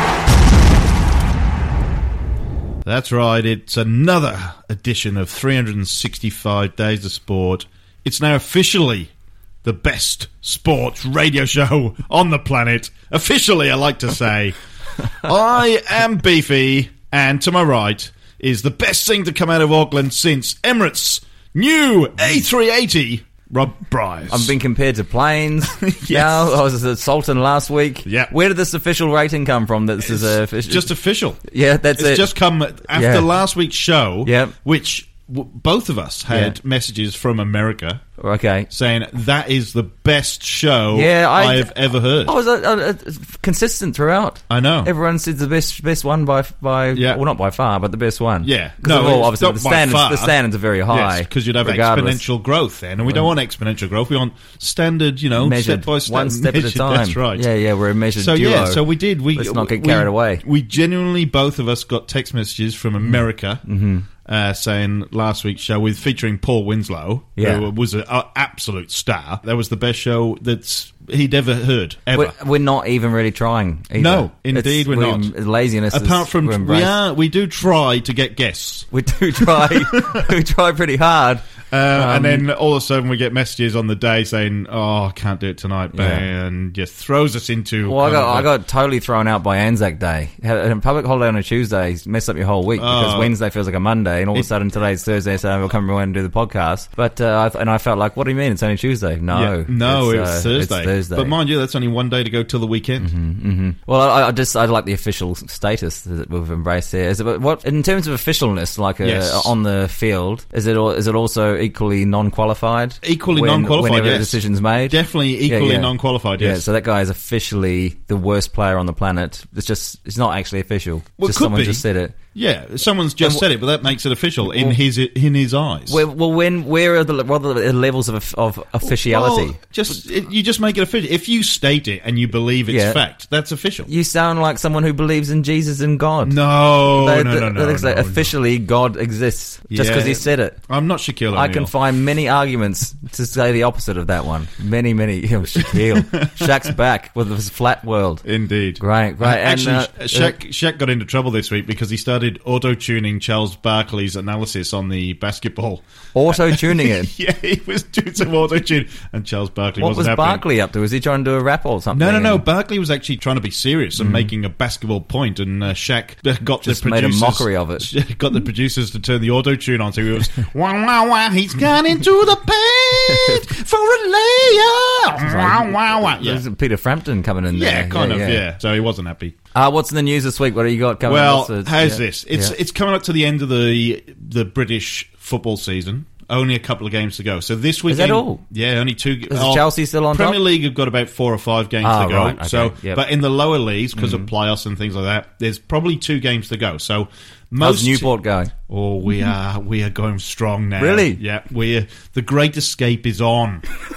That's right, it's another edition of 365 Days of Sport. It's now officially the best sports radio show on the planet. Officially, I like to say. I am Beefy, and to my right is the best thing to come out of Auckland since Emirates' new A380, Rob Bryce. I'm being compared to planes. Yes. Now I was at Sultan last week. Yeah. Where did this official rating come from? That this is a It's just official. yeah. That's it's it. just come after Yeah. last week's show, Yep. which w- both of us had Yeah. messages from America okay. saying that is the best show Yeah, I, I- have ever heard. I was uh, uh, uh, consistent throughout. I know. Everyone said the best best one by by Yeah. well not by far but the best one. Yeah. 'Cause of all- it's obviously not the by standards far. the standards are very high Yes, because you'd have regardless. exponential growth then, and we don't want exponential growth. We want standard, you know, measured step by step, one step at a measured, time. That's right. Yeah, yeah. We're a measured So duo. yeah, so we did. We Let's not get we- carried away. Mm. We genuinely both of us got text messages from America Mm-hmm. uh, saying last week's show with featuring Paul Winslow, Yeah. who was an absolute star. That was the best show that's he'd ever heard ever. We're, we're not even really trying. Either. No, indeed we're we- not. Laziness. is- Apart from we're we embraced. are, we do try to get guests. we do try. we try pretty hard. Uh, and then all of a sudden we get messages on the day saying, "Oh, I can't do it tonight," Yeah. and just throws us into. Well, I got I got totally thrown out by Anzac Day. Had a public holiday on a Tuesday messed up your whole week because Oh. Wednesday feels like a Monday, and all of a sudden today's Thursday, so I'll come around and do the podcast. But uh, I th- and I felt like, what do you mean? It's only Tuesday. No, Yeah. no, it's, it was uh, it's Thursday. Thursday. Mm-hmm. But mind you, that's only one day to go till the weekend. Well, I, I just I like the official status that we've embraced here. Is it what in terms of officialness, like uh Yes. on the field? Is it al- is it also equally non-qualified? Equally When- non-qualified, Whenever yes. the decision's made, Definitely Yeah, equally yeah. non-qualified. Yes. Yeah, so that guy is officially the worst player on the planet. It's just it's not actually official. Well, it just could someone be. just said it. Yeah, someone's just And wh- said it, but that makes it official in his in his eyes. Well, well, when where are the le- what are the levels of of officiality? Well, just it, you just make it official. If you state it and you believe it's Yeah. fact, that's official. you sound like someone who believes in Jesus and God. no, They- no, they- no, no, they say no, no. officially, God exists just Yeah. because he said it. I'm not Shaquille. I can O'Neal. find many arguments to say the opposite of that one. Many, many. You know, Shaquille, Shaq's back with his flat world. Indeed. Great, great. And, Actually, uh, Shaq, Shaq got into trouble this week because he started auto tuning Charles Barkley's analysis on the basketball. Auto tuning it. yeah, he was doing some auto tune, and Charles Barkley What was wasn't happy. Barkley up to? Was he trying to do a rap or something? No, no, no. And Barkley was actually trying to be serious and making a basketball point, and uh, Shaq uh, got Mm-hmm. Just the made a producers, mockery of it. Got the producers to turn the auto tune on, so he was wah wah wah. He's gone into the paint for a layup. Wah wah wah. Yeah, There's Peter Frampton coming in there. yeah, kind of. Yeah. So he wasn't happy. Uh, what's in the news this week? What have you got coming? Well, What's the- how's yeah, this? It's yeah. it's coming up to the end of the the British football season. Only a couple of games to go. So this weekend, all? Yeah, only two. Oh, Is Chelsea still on Premier top? League have got about four or five games Ah, to go. right, okay, So, yep. Mm. but in the lower leagues because of playoffs and things like that, there's probably two games to go. So most How's Newport going? Oh, we are we are going strong now. Really? Yeah, we're the Great Escape is on.